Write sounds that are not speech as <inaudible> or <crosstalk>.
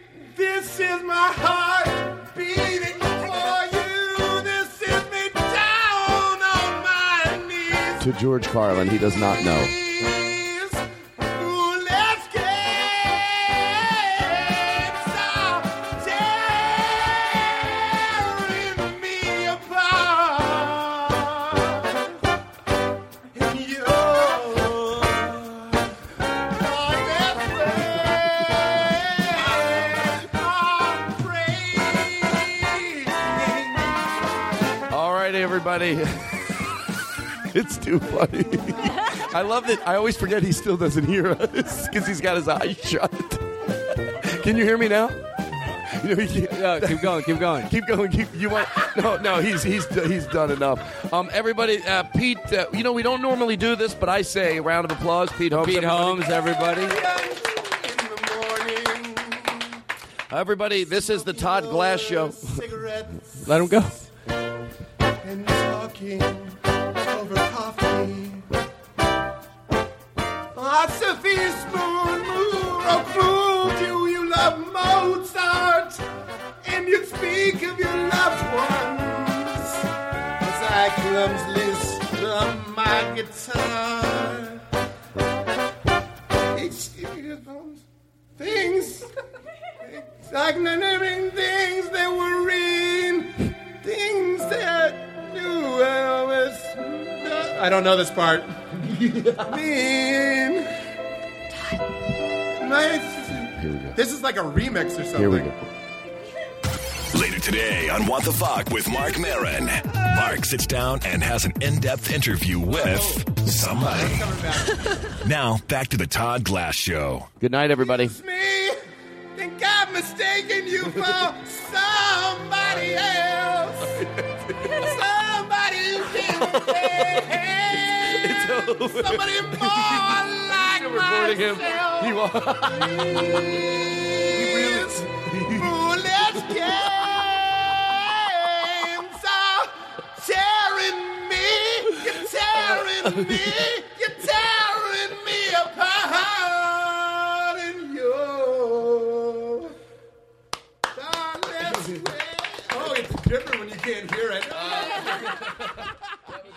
this is my heart beating for you. This is me down on my knees. To George Carlin, he does not know. Ooh, let's get some tearing me apart. And you're my best friend. I'm praying. All right, everybody. <laughs> It's too funny. I love that. I always forget he still doesn't hear us because he's got his eyes shut. <laughs> Can you hear me now? You know, he can't- keep going, keep going, keep going. Keep, you want? No, no. He's he's he's done enough. Um, everybody, uh, Pete. Uh, you know, we don't normally do this, but I say a round of applause, Pete Holmes. Pete Holmes, everybody. Everybody, this is the Todd Glass Show. Let him go. and talking over coffee. Ah, Sophie Spoon, Moore, fool, do you love Mozart? And you speak of your loved ones as I clumsily strum my guitar. It's things, <laughs> like naming things that were real, things that knew I was. I don't know this part. <laughs> mean. Nice. Here we go. This is like a remix or something. Here we go. Later today on What the Fuck with Mark Marin, Mark sits down and has an in depth interview with somebody. now, back to the Todd Glass Show. Good night, everybody. me. Think I've mistaken you for somebody else. <laughs> somebody who can stand. Somebody more like recording him. myself. You Please, Roulette games are tearing me. You're tearing me. You're tearing me apart. And you. <laughs> Darling, Oh, it's different when you can't hear <laughs> it.